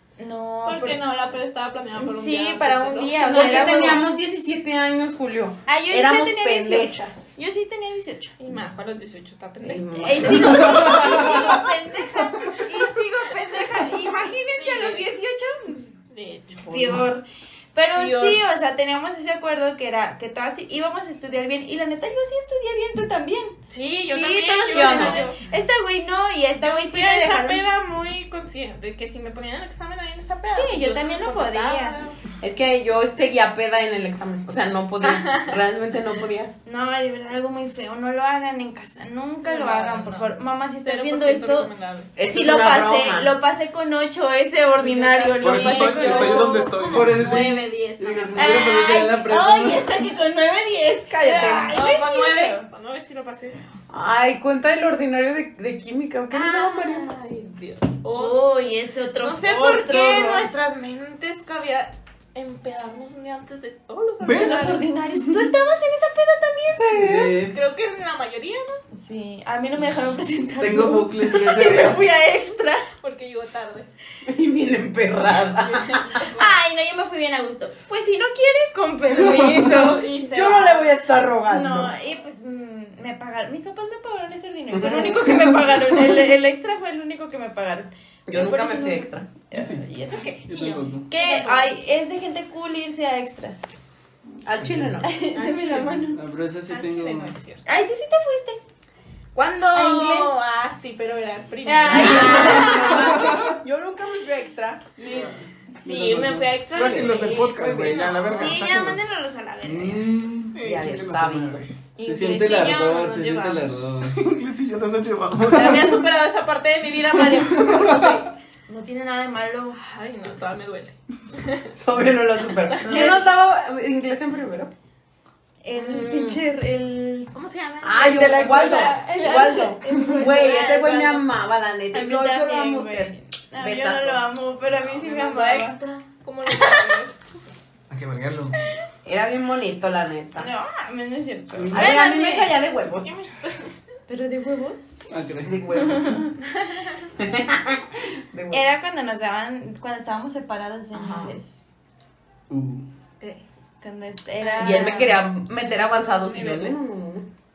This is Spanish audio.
No, Porque por- no, la peda estaba planeada para un Sí, día. antes, para un ¿no? día, o sea, Porque era como- teníamos 17 años, Julio. Ah, yo sí Éramos tenía 18. pendechas. Yo sí tenía 18. Y más, a los 18 está Ay, pendejo. mamá. Y sigo, y sigo pendeja. Y sigo pendeja. Imagínense a los 18 De hecho. Peor. Pero Peor. sí, o sea, teníamos ese acuerdo que era que todas sí íbamos a estudiar bien. Y la neta, yo sí estudié bien, tú también. Sí, yo sí, también. todos yo íbamos a también. estudiar. Esta güey no, y esta güey sí Fui me a esa dejaron. peda muy consciente, de que si me ponían el examen ahí en esa peda. Sí, pues yo se también los no podía. contestaba. Es que yo seguía peda en el examen. O sea, no podía. Realmente no podía. No, de verdad, algo muy feo. No lo hagan en casa. Nunca No lo lo hagan, hagan, por no. favor. Mamá, Ah, si estás 0% viendo esto. recomendable. Eso Sí, es lo una pasé, broma. lo pasé con 8, ese ordinario. Por lo eso pasé estoy, con estoy ocho. donde estoy. Por eso sí. 9, 10. Digo, si no Ay, lo conocía en la prepa. ay, esta que con 9, 10, cállate. No, Ay, con sí, 9. Con 9 sí lo pasé. Ay, cuenta el ordinario de, de química. ¿Qué nos daba Ah. María? Ay, Dios. Uy, ese otro no sé por otro qué rollo. nuestras mentes cabían empedarnos un día antes de todos los ¿Ves? Los ordinarios. ordinarios. ¿Tú estabas en esa peda también? Sí. Creo que en la mayoría, ¿no? Sí, a mí no me dejaron presentar. Tengo bucles y ese Me día. fui a extra. Porque llegó tarde. Y bien emperrada. Ay, no, yo me fui bien a gusto. Pues si no quiere, con permiso. Y se va. voy a estar rogando. No, y pues mm, me pagaron. Mis papás me pagaron ese dinero. Fue el único que me pagaron. El, el extra fue el único que me pagaron. Yo Y por nunca me eso fui no- extra. Yo sí. ¿Y eso qué? Yo tampoco. Que ay, es de gente cool irse a extras. Al chile no. Al Dame la chile. mano. No, Ah, pero esa sí Al tengo. Ah, chile no es cierto. Ay, tú sí te fuiste. ¿Cuándo? ¿A inglés? Ah, sí, pero era primero. Ay, Yo nunca me fui a extra. Sí, Sí, me no. fui a extra. Sáquenlos del podcast, güey, ya, la verga. pues sí, ya sáquenlos. mándenlos a la verga. Mm, Eh, Y al chingue su Sabi. madre. Se siente el Inglesillo, ardor, nos se siente el llevamos. ardor. Inglés y yo no nos llevamos. Pero me ha superado esa parte de mi vida, Mario. No tiene nada de malo. Ay, no, todavía me duele. Todavía no lo supero. Yo no estaba inglés en primero. El Mm. pinche, el... ¿Cómo se llama? Ah, Ah, yo la Waldo. escuela. El- Waldo. el- Güey, el- ese güey me Waldo. amaba, la neta. Pues A mí Yo, yo lo también, amo a güey. usted. No, yo no Besazo. lo amo, pero a mí sí me amaba. extra. ¿Cómo lo Hay que vergarlo. Era bien bonito, la neta. No, a mí no es cierto. Ay, a Además, mí me caía de huevos. ¿Pero de huevos? Ah, caray. De huevos. De huevos. Era cuando nos daban, cuando estábamos separados de Ajá. inglés. Uh, Cuando es- era... Y él me quería meter avanzados y yo, no, no, no,